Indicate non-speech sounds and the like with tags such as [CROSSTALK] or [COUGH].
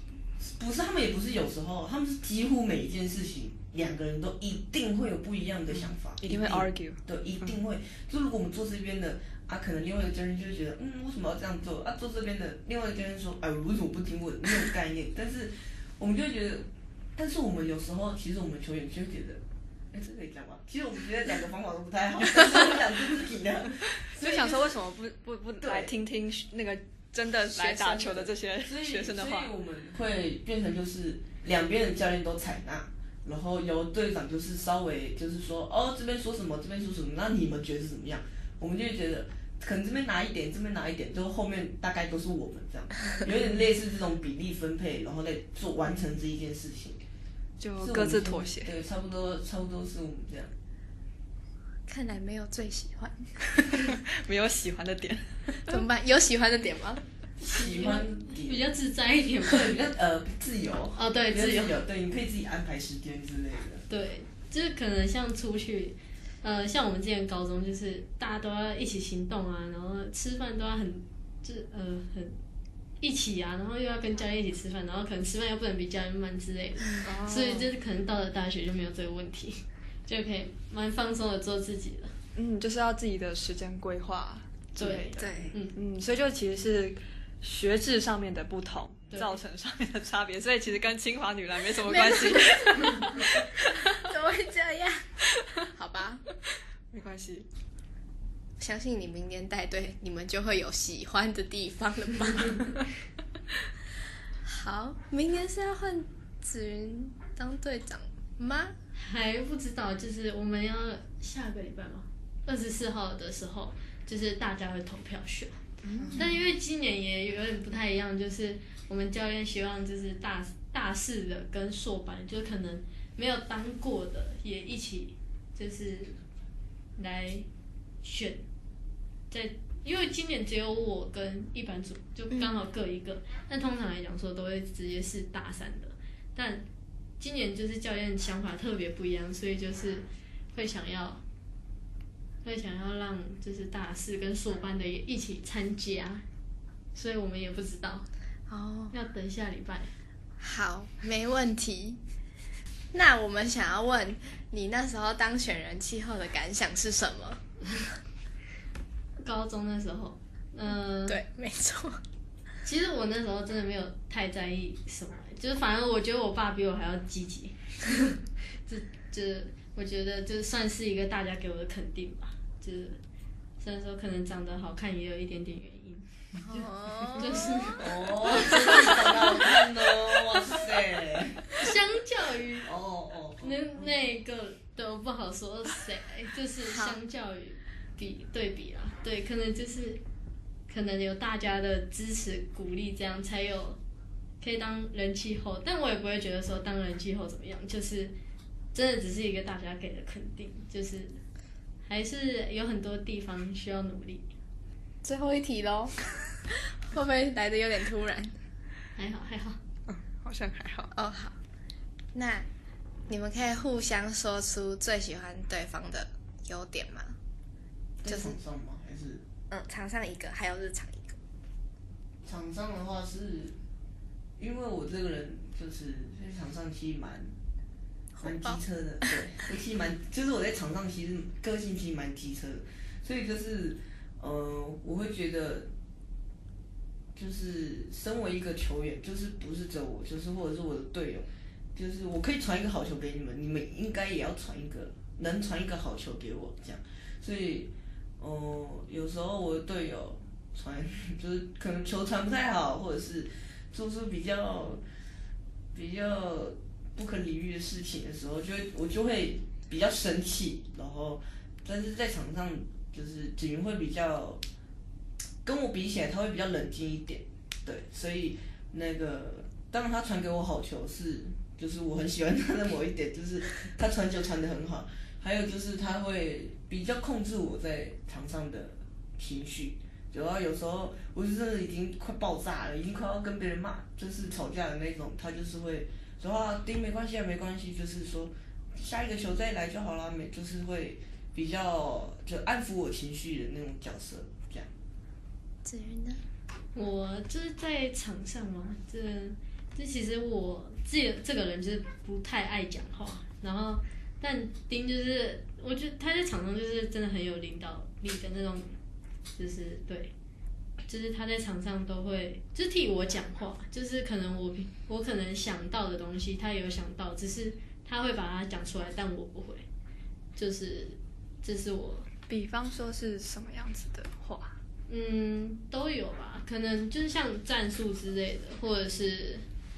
不是，他们也不是有时候，他们是几乎每一件事情，两个人都一定会有不一样的想法，一定会 argue，对，一定会。就如果我们做这边的啊，可能另外一个教练就会觉得，嗯，为什么要这样做啊？做这边的另外一个教练说，哎，为什么不听我的那种概念？但是我们就会觉得，但是我们有时候其实我们球员就会觉得，哎，这可以讲吗？其实我们觉得两个方法都不太好，但是我们想自己的，[LAUGHS] 就想说为什么不不不对来听听那个真的来打球的这些所以学生的话所以？我们会变成就是两边的教练都采纳，然后由队长就是稍微就是说哦这边说什么这边说什么，那你们觉得怎么样？我们就会觉得可能这边拿一点，这边拿一点，就后面大概都是我们这样，[LAUGHS] 有点类似这种比例分配，然后再做完成这一件事情，就各自妥协。对，差不多差不多是我们这样。看来没有最喜欢，[LAUGHS] 没有喜欢的点，[LAUGHS] 怎么办？有喜欢的点吗？喜欢比较自在一点吧。对比较 [LAUGHS] 呃自由哦，对，自由。对，你可以自己安排时间之类的。对，就是可能像出去，呃，像我们之前高中，就是大家都要一起行动啊，然后吃饭都要很，就是呃很一起啊，然后又要跟教练一起吃饭，然后可能吃饭又不能比教练慢之类的，哦所以就是可能到了大学就没有这个问题，就可以蛮放松的做自己了。嗯，就是要自己的时间规划之类的。对，嗯嗯，所以就其实是学制上面的不同，造成上面的差别，所以其实跟清华女篮没什么关系，[LAUGHS] 怎么会这样？好吧，没关系。相信你明年带队，你们就会有喜欢的地方了吧？[LAUGHS] 好，明年是要换子云当队长吗？还不知道，就是我们要下个礼拜吗？二十四号的时候，就是大家会投票选。但因为今年也有点不太一样，就是我们教练希望就是大大四的跟硕班，就可能没有当过的也一起就是来选，在因为今年只有我跟一班组就刚好各一个，但通常来讲说都会直接是大三的，但今年就是教练想法特别不一样，所以就是会想要会想要让就是大四跟硕班的也一起参加，所以我们也不知道，哦，要等下礼拜。好，没问题。那我们想要问你那时候当选人气候的感想是什么？高中那时候，嗯、对，没错。其实我那时候真的没有太在意什么，就是反正我觉得我爸比我还要积极，[LAUGHS] 这这我觉得就算是一个大家给我的肯定吧，就是虽然说可能长得好看也有一点点原因，哦，[LAUGHS] 就是哦，真的长得好看哦，[LAUGHS] 哇塞！相较于哦哦，那那个都不好说谁，就是相较于比对比啊，对，可能就是可能有大家的支持鼓励，这样才有可以当人气后，但我也不会觉得说当人气后怎么样，就是真的只是一个大家给的肯定，就是还是有很多地方需要努力，最后一题喽，[LAUGHS] 会不会来的有点突然？还好还好，嗯好像还好。哦，好，那你们可以互相说出最喜欢对方的优点吗？就是场上吗？还是嗯，场上一个，还有日常一个。场上的话是，因为我这个人就是在场上其实蛮蛮机车的，对，我其实蛮，就是我在场上其实个性其实蛮机车的，所以就是呃，我会觉得。就是身为一个球员，就是不是只有我，就是或者是我的队友，就是我可以传一个好球给你们，你们应该也要传一个，能传一个好球给我，这样。所以，哦、有时候我的队友传 [LAUGHS] 就是可能球传不太好，或者是做出比较比较不可理喻的事情的时候，就会我就会比较生气，然后但是在场上就是子云会比较跟我比起来，他会比较冷静一点，对，所以那个当然他传给我好球是就是我很喜欢他的某一点，就是他传球传得很好，还有就是他会比较控制我在场上的情绪。然后有时候我是真的已经快爆炸了，已经快要跟别人骂，就是吵架的那种，他就是会说啊，丁没关系啊，没关系，就是说下一个球再来就好了，没就是会比较就安抚我情绪的那种角色，这样。子云呢？我就是在场上嘛，这这其实我自己这个人就是不太爱讲话，然后但丁就是我觉得他在场上就是真的很有领导力的那种，就是对，就是他在场上都会就是替我讲话，就是可能我我可能想到的东西他也有想到，只是他会把它讲出来，但我不会，就是这是我比方说是什么样子的话？嗯都有吧，可能就是像战术之类的，或者是